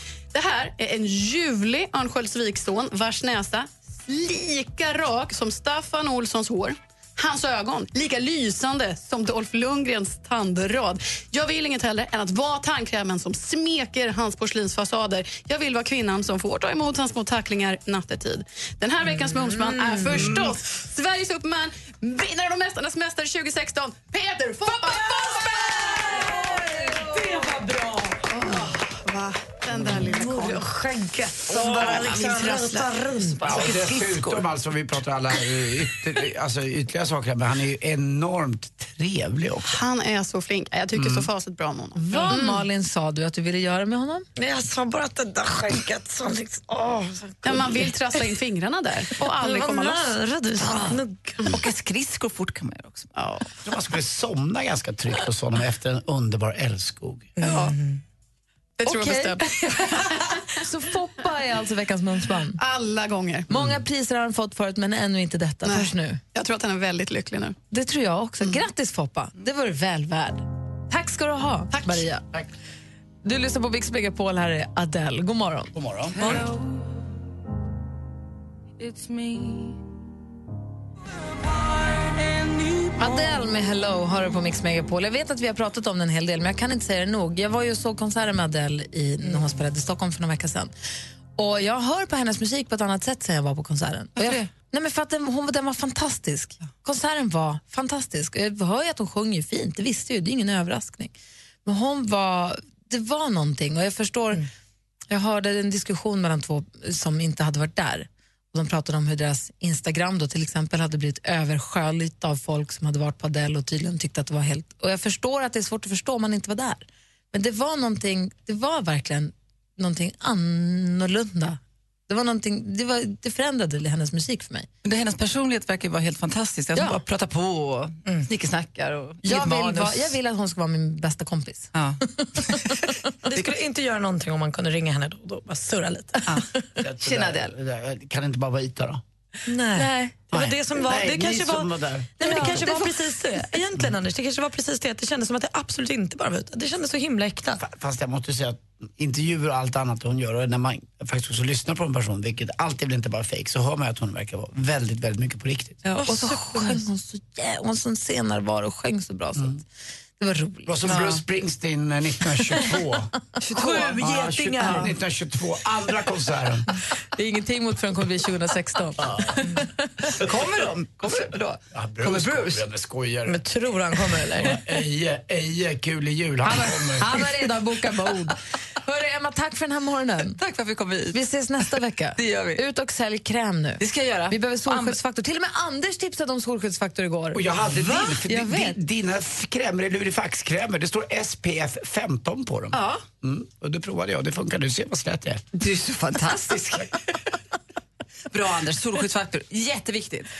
Det här är en ljuvlig Örnsköldsviksson vars näsa lika rak som Staffan Olssons hår. Hans ögon, lika lysande som Dolph Lundgrens tandrad. Jag vill inget hellre än att vara tandkrämen som smeker hans porslinsfasader. Jag vill vara kvinnan som får ta emot hans små tacklingar nattetid. Den här veckans Mm. Mumsman är förstås Sveriges Superman, vinnaren och Mästarnas mästare 2016, Peter Foppa Forsberg! Det var bra! va? Den där lilla karln. Skägget Åh, som bara han liksom vill rassla. rutar runt. Ja, och dessutom, alltså, vi pratar alla eh, ytter, alltså, ytterligare saker här, men han är ju enormt trevlig också. Han är så flink. Jag tycker Mm. så fasligt bra om honom. Vad, Mm. Malin, sa du att du ville göra med honom? Nej, jag sa bara att det där skägget så liksom... Åh, så Ja, man vill trassla in fingrarna där och aldrig Vad komma nära du loss. ska Åka skridskor fort kan man göra också. Ja. Jag tror man skulle somna ganska tryggt hos honom efter en underbar älskog. Ja. Det tror Okej. jag bestämt. Så Foppa är alltså veckans mumsman? Alla gånger. Många Mm. priser har han fått förut, men ännu inte detta. Nej. Först nu. Jag tror att han är väldigt lycklig nu. Det tror jag också. Mm. Grattis Foppa, det var du väl värd. Tack ska du ha, Maria. Du lyssnar på Mix Megapol, här är Adele. God morgon. God morgon. Adele med Hello har du på Mix Megapol. Jag vet att vi har pratat om den en hel del, men jag kan inte säga det nog. Jag var ju och såg konserten med Adele i, när hon spelade i Stockholm för några veckor sedan. Och jag hör på hennes musik på ett annat sätt sen jag var på konserten. Och jag, Nej, men för att den, hon, den var fantastisk. Konserten var fantastisk. Jag hör ju att hon sjunger fint, det visste jag ju, det är ingen överraskning. Men hon var, det var någonting och jag förstår, Mm. jag hörde en diskussion mellan två som inte hade varit där. Och de pratade om hur deras Instagram då till exempel hade blivit översköljt av folk som hade varit på Adele och tydligen tyckte att det var helt... Och jag förstår att det är svårt att förstå om man inte var där. Men det var någonting, det var verkligen någonting annorlunda. Det, var någonting, det, var, det förändrade hennes musik för mig. Men det, hennes personlighet verkar vara helt fantastisk. Att Ja. Mm. hon bara pratar på och snickesnackar. Och inget Jag vill, manus. vara, jag vill att hon ska vara min bästa kompis. Ja. Det skulle inte göra någonting om man kunde ringa henne då och då, bara surra lite. Tjena Adele. Kan det inte bara vara Ita då? Nej. Det var Nej. det som var... Nej, det ni kanske var, som var där. Nej, men det Ja, kanske det var var- precis det. Egentligen Anders, det kanske var precis det att det kändes som att det absolut inte bara var ute. Det kändes så himla äkta. Fast jag måste säga att intervjuer och allt annat hon gör och när man faktiskt också lyssnar på en person, vilket alltid blir inte bara fake så hör man ju att hon verkar vara väldigt, väldigt mycket på riktigt. Ja, och så sjöng hon så jävla... Hon som senare var och sjöng så bra. Så att det var roligt. Och som Ja. Bruce Springsteen eh, 1922. 22. Sju Ja, 22, getingar. 1922, andra konserten. Det är ingenting mot för den kommer bli 2016. Kommer de? Kommer de då? Ja, Bruce kommer Bruce? Kommer, jag skojar. Men tror han kommer eller? Eje, Eje, kul i jul, han kommer. Han har redan bokat bord. Hörru, Emma, tack för den här morgonen. Tack för att vi kom hit. Vi ses nästa vecka. Det gör vi. Ut och sälj kräm nu. Det ska jag göra. Vi behöver solskyddsfaktor. Till och med Anders tipsade om solskyddsfaktor igår. Och jag hade Va? din, för Jag di- vet. di- dina f- krämer är lurifaxkrämer. Det står SPF 15 på dem. Ja. Mm, och det provade jag. Det funkar. Du ser vad slät jag är. Du är så fantastisk. Bra Anders, solskyddsfaktor, jätteviktigt.